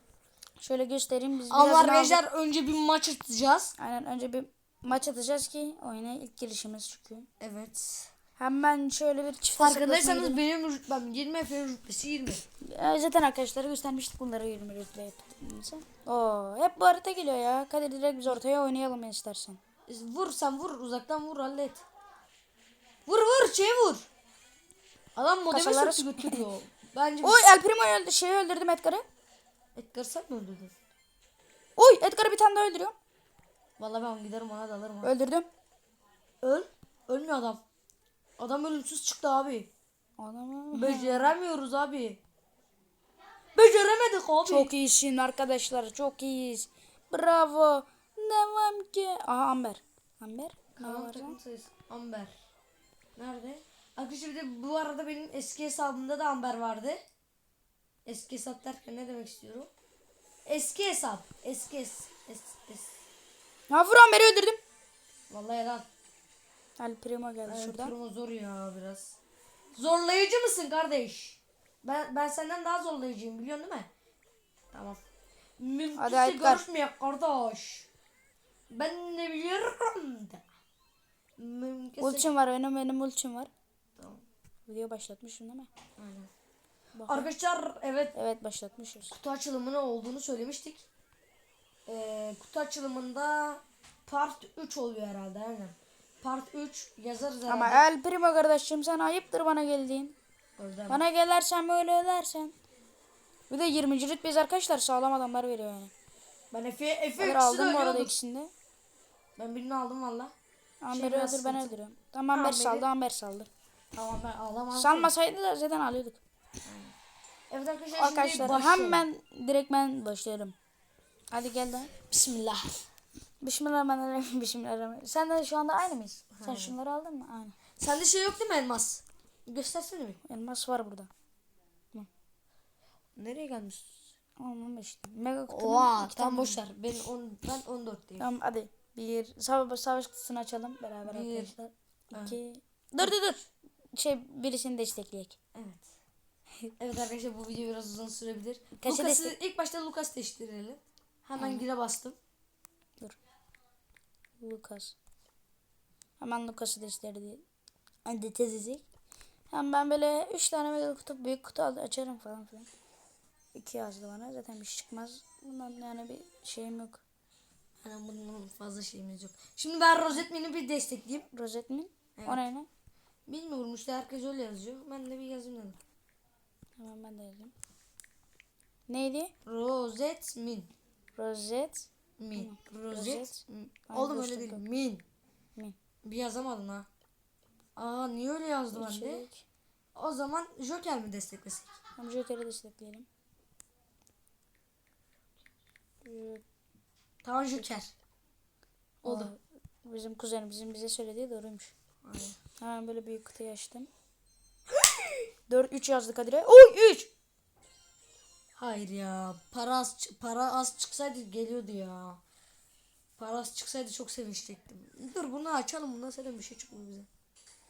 Şöyle göstereyim. Biz Ama aldık. önce bir maç atacağız. Aynen önce bir maç atacağız ki oyuna ilk girişimiz çünkü. Evet. Hemen şöyle bir çift Farkındaysanız benim rütbem 20 Efe'nin rütbesi 20. Ee, Zaten arkadaşlara göstermiştik bunları 20 rütbe. Oo, hep bu harita geliyor ya. Kadir direkt biz ortaya oynayalım istersen. Vur sen vur uzaktan vur hallet. Vur vur şey vur. Adam modeme Kasaları soktu götürüyor. Bence Oy El Primo öldü. Şeyi öldürdüm Edgar'ı. Edgar sen mi öldürdün? Oy Edgar'ı bir tane daha öldürüyorum. Vallahi ben giderim ona da alırım. ha. Öldürdüm. Öl. Ölmüyor adam. Adam ölümsüz çıktı abi. Adamı. Beceremiyoruz abi. Beceremedik abi. Çok iyisin arkadaşlar. Çok iyiyiz. Bravo. Devam ki. Aha Amber. Amber. Var takım lan? sayısı. Amber. Nerede? Arkadaşlar bir de bu arada benim eski hesabımda da Amber vardı. Eski hesap derken ne demek istiyorum? Eski hesap. Eski es, es, es. Ha vur Amber'i öldürdüm. Vallahi helal. El Primo geldi Ay, şuradan. Primo zor ya biraz. Zorlayıcı mısın kardeş? Ben ben senden daha zorlayıcıyım biliyorsun değil mi? Tamam. Mümkünse görüşmeyek kardeş. Ben ne biliyorum da. Mümkünse... Ultim var benim benim ultim var. Tamam. Video başlatmışım değil mi? Aynen. Bak. Arkadaşlar evet Evet başlatmışız. kutu açılımının olduğunu söylemiştik. Ee, kutu açılımında part 3 oluyor herhalde aynen. Part 3 yazarız herhalde. Ama El Primo kardeşim sen ayıptır bana geldiğin. Öyle Bana gelersen böyle ölersen. Bir de 20'cilik biz arkadaşlar sağlam adamlar veriyor yani. Ben Efe, Efe ikisi de aldım bu arada ölüyorduk. Ben birini aldım valla. Amber'i biraz öldür ben öldürüyorum. Tamam Amber Amber'i- saldı Amber saldı. Tamam ben alamam. Salmasaydı da zaten alıyorduk. Evet arkadaşlar, Arkadaşlar şimdi başlayalım. hemen direkt ben başlayalım. Hadi gel de. Bismillah. Bismillahirrahmanirrahim. Bismillahirrahmanirrahim. Sen de şu anda aynı mıyız? Sen şunları aldın mı? Aynı. Sende şey yok değil mi elmas? Göstersene bir. Elmas var burada. Nereye gelmiş? 15. Mega kutunun Oha tam tane boş ver. Ben, on, ben 14'teyim. Tamam hadi. Bir savaş, savaş kutusunu açalım beraber Bir. arkadaşlar. İki. Dur dur dur. Şey birisini destekleyek. Evet. Evet arkadaşlar bu video biraz uzun sürebilir. Kaça Lucas'ı destek- ilk başta Lucas değiştirelim. Hemen gire bastım. Lucas. Hemen Lucas'ı değiştirdi. Hadi tezecek. Hem ben böyle 3 tane mega kutu büyük kutu al- açarım falan filan. 2 yazdı bana. Zaten bir şey çıkmaz. Bundan yani bir şeyim yok. Yani bunun fazla şeyimiz yok. Şimdi ben Rosetmin'i bir destekleyeyim. Rozet mi? O ne ne? Bilmiyorum işte herkes öyle yazıyor. Ben de bir yazayım dedim. Hemen ben de yazayım. Neydi? Rosetmin. Rozet. Min. Rozet. Ben Oğlum öyle değil. Min. Min. Bir yazamadın ha. Aa niye öyle yazdı bende? İçerik. O zaman Joker mi desteklesek? Hem Joker'i destekleyelim. Jo- Tamam Joker. Oldu. Aa, Bizim kuzenimizin bize söylediği doğruymuş. Aynen. Hemen böyle büyük kutuyu açtım. 4 3 yazdı Kadir'e. Oy 3. Hayır ya. Para az, para az çıksaydı geliyordu ya. Para az çıksaydı çok sevinçliktim. Dur bunu açalım. Bundan sonra bir şey çıkmıyor bize.